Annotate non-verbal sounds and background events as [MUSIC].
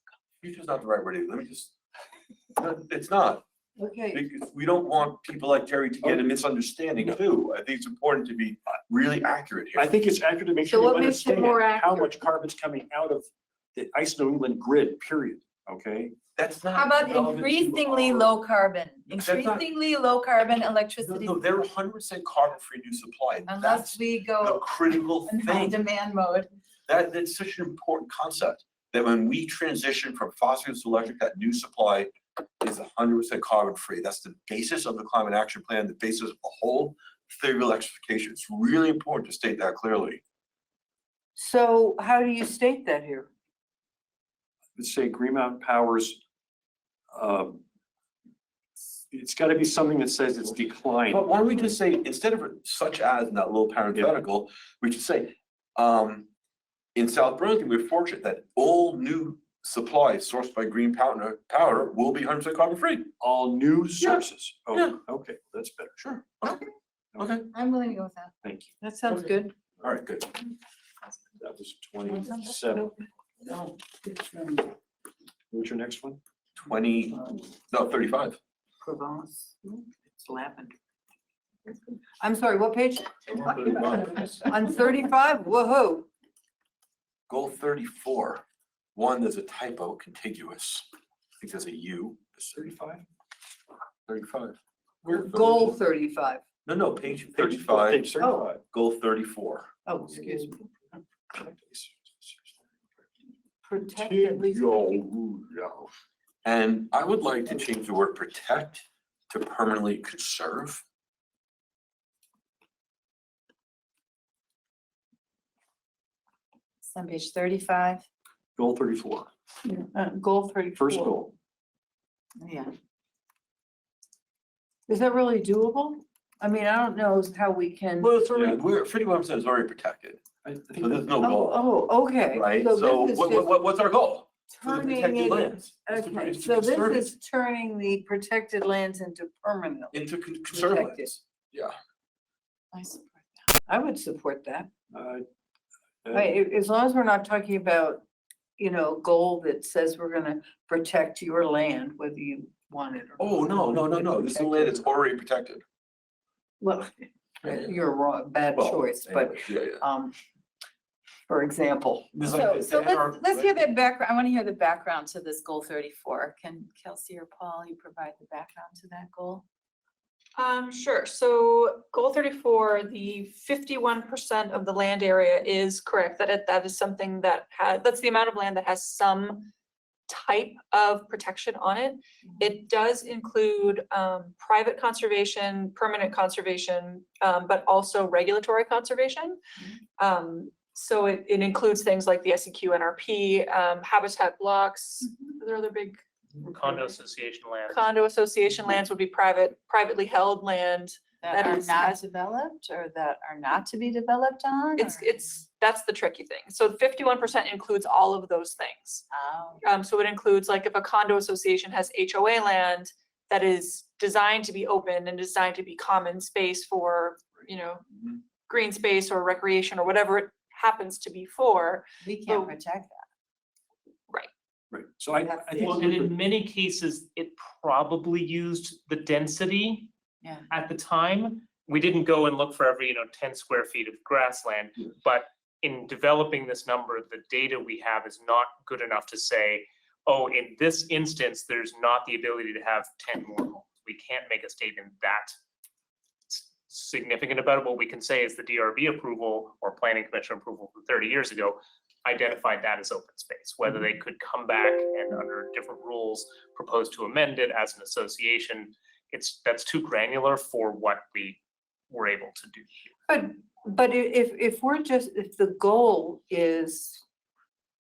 future's not the right word, let me just, [LAUGHS] No, it's not. Okay, Because we don't want people like Terry to Oh. get a misunderstanding too. I think it's important to be really accurate I here. think it's accurate to make So sure you what makes it understand more how accurate? much carbon's coming out of the ICE New England grid, period, okay? That's not. how about relevant to increasingly our- low carbon, That's not- increasingly low carbon No, electricity? no, they're hundred percent carbon free new supply. Unless That's we the go critical in high thing. demand mode. That, that's such an important concept, that when we transition from fossil fuels to electric, that new supply is hundred percent carbon free. That's the basis of the climate action plan, the basis of the whole theory of electrification. It's really important to state that clearly. So how do you state that here? Let's say Greenmount Powers, um, it's gotta be something that says it's declined. But why don't we just say, instead of such as in that little parenthetical, we should say, um, in South Burlington, we're fortunate that all new supply sourced by green power, power will be hundred percent carbon free. All new Yeah, sources. Oh, yeah. Okay, that's better. Sure. Okay. Okay, I'm willing to go with that. Thank you. That sounds Okay. good. all right, good. That was twenty-seven. What's your next one? Twenty, no, thirty-five. Provence, it's lavender. I'm sorry, what page? On [LAUGHS] thirty-five, whoa Goal thirty-four, one, there's a typo, contiguous. I think there's a U, it's Thirty-five? thirty-five. goal thirty-five. No, no, page Thirty-five. thirty-five, Page thirty-five. goal thirty-four. Oh, excuse me. Protect at least. And I would like to change the word protect to permanently conserve. It's on page thirty-five. Goal thirty-four. Uh, Goal thirty-four. First goal. Yeah. Is that really doable? I mean, I don't know how we can. Well, it's already, already- we're, fifty-one percent is already protected, I so think there's no goal, Oh, oh, okay. right? So this is what, just what, what- what's our goal? For the Turning protected it, lands. It's to- okay, it's to so this conserve it, is turning the protected lands into permanent. Into con- conserve protected. lands, yeah. I support that. I would support that. Uh, uh, I- a- As long as we're not talking about, you know, a goal that says we're gonna protect your land, whether you want it or. Oh, no, no, no, no, this is land that's already protected. Well, you're wrong, bad Well, eh, choice, but, anyways, Yeah, yeah. um, for example. There's like So, this- so there are- let's, let's hear the background, I want to hear the background to this goal thirty-four. Can Kelsey or Paul, you provide the background to that goal? Um, sure. So goal thirty-four, the fifty-one percent of the land area is correct, that it, that is something that has, that's the amount of land that has some type of protection on it. It does include, um, private conservation, permanent conservation, um, but also regulatory conservation. Um, so it, it includes things like the E SEQ NRP, um, habitat blocks, there are other big condo association land. condo association lands would be private, privately held land. That That are is- not developed or that are not to be developed on? It's, or- it's, that's the tricky thing. So fifty-one percent includes all of those things. Oh, Um, so it includes like if a condo association has HOA land that is designed to be open and designed to be common space for, you know, Mhm. green space or recreation or whatever it happens to be for. we can't So- protect that. Right, so I, That's I the think Well, and in many cases, it probably used the density. Yeah. At the time, we didn't go and look for every, you know, ten square feet of grassland. Yeah. But in developing this number, the data we have is not good enough to say, oh, in this instance, there's not the ability to have ten more homes. We can't make a statement that s- significant about it. What we can say is the DRB approval or planning commission approval from thirty years ago identified that as open space, whether they could come back and under different rules propose to amend it as an association. It's, that's too granular for what we were able to do. But, but i- if, if we're just, if the goal is